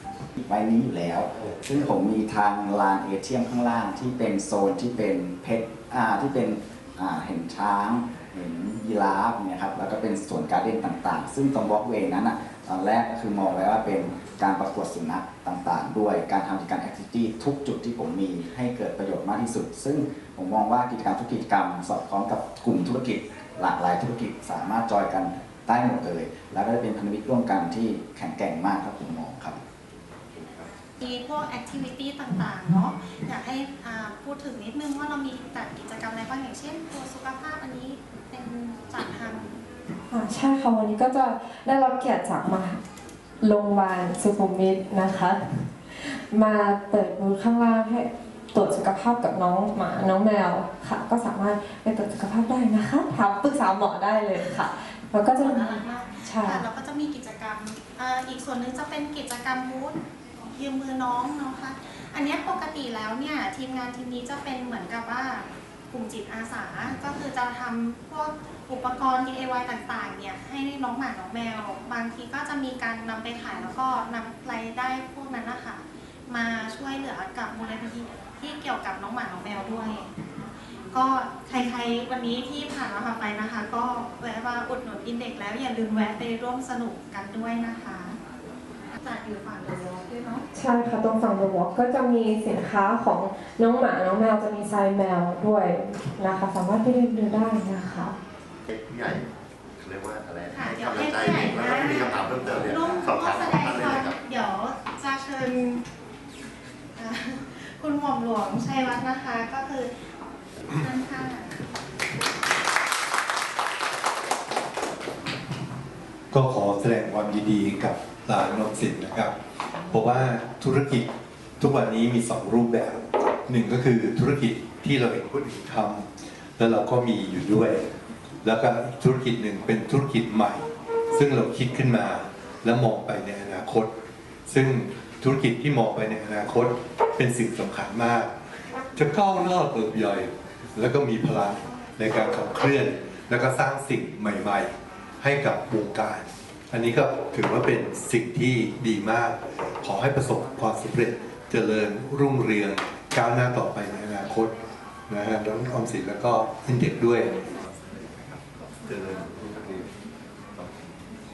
นี้ไว้นี้อยู่แล้ว ซึ่งผมมีทางลานเอเทียมข้างล่างที่เป็นโซนที่เป็นเพชรอ่าที่เป็นอ่าเห็นช้าง เห็นยีราฟเนี่ยครับแล้วก็เป็นสวนการ์เด้นต่างๆ ซึ่งตรงวอล์กเวย์นั้นอะตอนแรกก็คือมองไว้ว่าเป็นการประกวดสุนัขต่างๆ ด้วยการทำกิจกรรมแอคทิวิตี้ทุกจุดที่ผมมีให้เกิดประโยชน์มากที่สุด ซึ่งผมมองว่ากิจกรรมทุกกิจกรรม สอดคล้องกับกลุ่มธุรกิจ หลากหลายธุรกิจสามารถจอยกันได้หมดเลย แล้วก็เป็นพันธมิตรร่วมกันที่แข็งแกร่งมากครับผมมองครับ มีพวกแอคทิวิตี้ต่างๆเนาะอยากให้อ่าพูดถึงนิดนึงว่าเรามีจัดกิจกรรมอะไรบ้างอย่างเช่นตัวสุขภาพอันนี้เป็นจัดทำอ่าใช่ค่ะวันนี้ก็จะได้รับเกียรติจากมาโรงพยาบาลสุขุมวิทนะคะ มาเปิดบูธข้างล่างให้ตรวจสุขภาพกับน้องหมาน้องแมวค่ะ ก็สามารถไปตรวจสุขภาพได้นะคะถามปรึกษาหมอได้เลยค่ะแล้วก็จะมีน่ารักมากใช่ค่ะแล้วก็จะมีกิจกรรมอ่าอีกส่วนหนึ่งจะเป็นกิจกรรมบูธ ยืมมือน้องเนาะคะอันนี้ปกติแล้วเนี่ยทีมงานทีมนี้จะเป็นเหมือนกับว่ากลุ่มจิตอาสาก็คือจะทำพวกอุปกรณ์ DIY ต่างๆ เนี่ยให้น้องหมาน้องแมว บางทีก็จะมีการนำไปขายแล้วก็นำรายได้พวกนั้นนะคะมาช่วยเหลือกับมูลนิธิที่เกี่ยวกับน้องหมาน้องแมวด้วย ก็ใครๆวันนี้ที่ผ่านมาผ่านไปนะคะ ก็แวะมาอุดหนุนอินเด็กแล้วอย่าลืมแวะไปร่วมสนุกกันด้วยนะคะ จัดอยู่ฝั่งเดียวด้วยเนาะใช่ค่ะตรงฝั่งเดอะวอล์กก็จะมีสินค้าของน้องหมาน้องแมวจะมีทรายแมวด้วยนะคะ สามารถไปเลือกดูได้นะคะผู้ใหญ่เขาเรียกว่าอะไรค่ะให้เดี๋ยวกำลัให้งใจผู้ใหญ่เด็กแล้วก็มีคำถามเพิ่มเติมเนี่ยร่วมสอบร่วถามมแสดงท่านคเลวายมนะครับเดี๋ยวจะเชิญอ่าคุณหม่อมหลวงชัยวัฒน์นะคะ ก็คือท่านค่ะก็ขอแสดงความยินดีกับ ร้านนมสินนะครับ เพราะว่าธุรกิจทุกวันนี้มีสองรูปแบบหนึ่งก็คือธุรกิจที่เราเห็นคนอื่นทำแล้วเราก็มีอยู่ด้วย แล้วก็ธุรกิจหนึ่งเป็นธุรกิจใหม่ ซึ่งเราคิดขึ้นมาและมองไปในอนาคต ซึ่งธุรกิจที่มองไปในอนาคตเป็นสิ่งสำคัญมาก จะก้าวหน้าเติบใหญ่แล้วก็มีพลังในการขับเคลื่อน แล้วก็สร้างสิ่งใหม่ ๆ ให้กับวงการ อันนี้ก็ถือว่าเป็นสิ่งที่ดีมาก ขอให้ประสบความสำเร็จเจริญรุ่งเรืองก้าวหน้าต่อไปในอนาคตนะฮะทั้งออมสินแล้วก็อินเด็กด้วยเจริญรุ่งเรือง